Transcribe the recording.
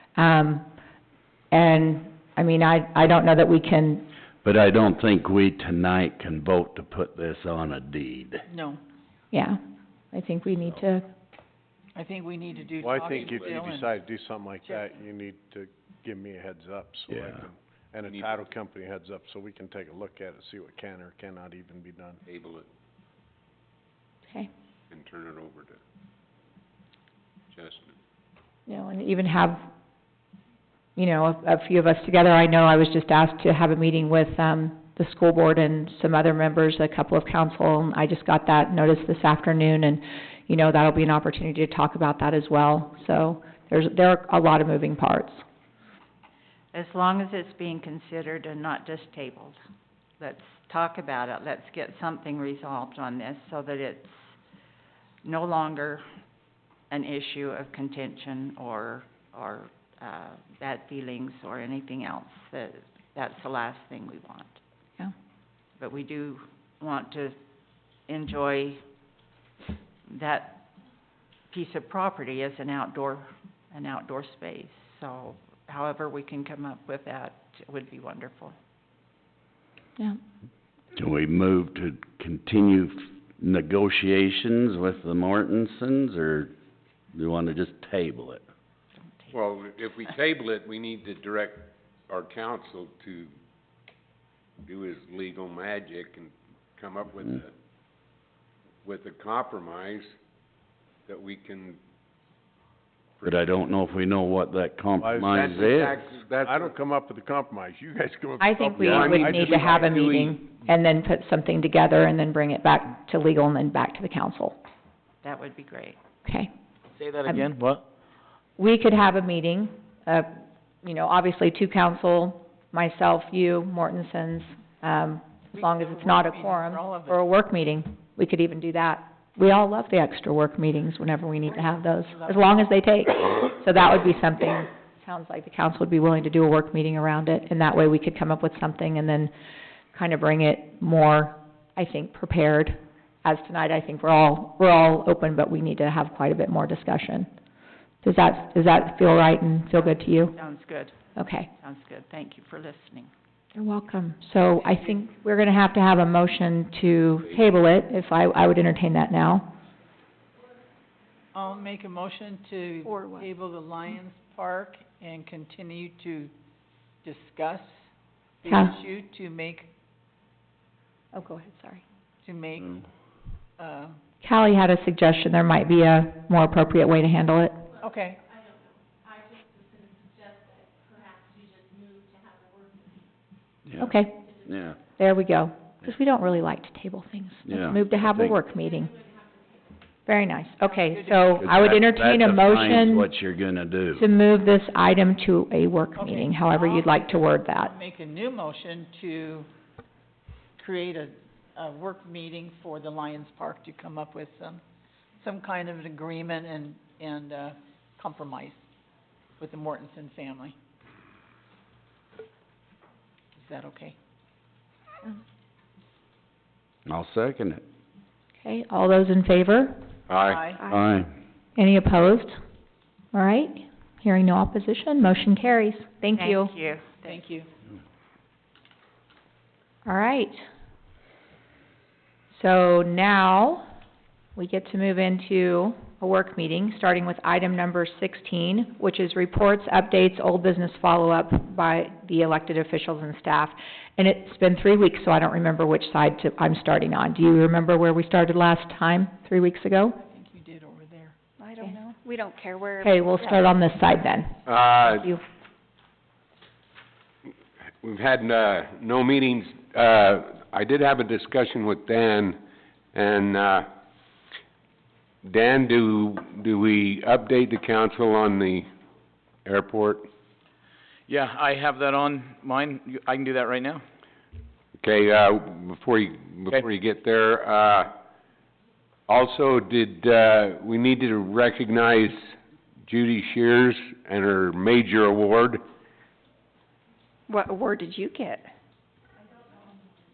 Um, and, I mean, I, I don't know that we can, But I don't think we tonight can vote to put this on a deed. No, yeah, I think we need to, I think we need to do Well, talking I think to if you Dylan. decide to do something like Check. that, you need to give me a heads up, so I Yeah. can, and a title company heads up, so we can take a look at it, see what can or cannot even be done. table it okay, and turn it over to Justin. you know, and even have, you know, a, a few of us together. I know I was just asked to have a meeting with, um, the school board and some other members, a couple of council, and I just got that notice this afternoon, and, you know, that'll be an opportunity to talk about that as well. So, there's, there are a lot of moving parts. As long as it's being considered and not just tabled. Let's talk about it, let's get something resolved on this so that it's no longer an issue of contention or, or, uh, bad feelings or anything else. That, that's the last thing we want. Yeah. But we do want to enjoy that piece of property as an outdoor, an outdoor space, so however we can come up with that would be wonderful. Yeah. Can we move to continue f- negotiations with the Mortensons, or do you wanna just table it? Well, if we table it, we need to direct our counsel to do his legal magic and come up with a, with a compromise that we can. But I don't know if we know what that compromise That's is. exactly, that's. I don't come up with a compromise, you guys come up with I a think we Yeah, I would mean, I need just to have a like doing- meeting and then put something together and then bring it back to legal and then back to the council. That would be great. Okay. Say that Um, again, what? We could have a meeting, uh, you know, obviously two council, myself, you, Mortensons, um, as We long as could do a it's not a work meeting quorum. for all of Or a work meeting. We could even do that. We all love the extra work meetings whenever we need to have those, as long as they take. So that would be something, sounds like the council would be willing to do a work meeting around it, and that way we could come up with something and then kind of bring it more, I think, prepared. As tonight, I think we're all, we're all open, but we need to have quite a bit more discussion. Does that, does that feel right and feel good to you? Sounds good, Okay, sounds good. Thank you for listening. you're welcome. So I think we're gonna have to have a motion to table it, if I, I would entertain that now. I'll make a motion to table the Lions Park and continue to discuss the Yeah. issue to make, Oh, go ahead, sorry. to make, uh, Callie had a suggestion, there might be a more appropriate way to handle it. okay. Yeah, Okay, Yeah, there we go. Because we don't really like to table things. Yeah, Let's move to I have a think- work meeting. Very nice. Okay, so I would that- entertain a that defines motion what you're gonna do. to move this item to a work Okay. meeting, however you'd like to word that. I'll Make a new motion to create a, a work meeting for the Lions Park to come up with some, some kind of an agreement and, and, uh, compromise with the Mortensen family. Is that okay? I'll second it. Okay, all those in favor? Aye. Aye. Any opposed? All right, hearing no opposition, motion carries. Thank you. Thank you. Thank you. All right. So now, we get to move into a work meeting, starting with item number sixteen, which is reports, updates, old business follow-up by the elected officials and staff. And it's been three weeks, so I don't remember which side to, I'm starting on. Do you remember where we started last time, three weeks ago? I think you did over there. I don't know. We don't care where. Okay, we'll start on this side then. Uh, You, we've had, uh, no meetings, uh, I did have a discussion with Dan, and, uh, Dan, do, do we update the council on the airport? Yeah, I have that on mine, You- I can do that right now. Okay, uh, before you, before you get there, uh, also, did, uh, we need to recognize Judy Shears and her major award? What award did you get?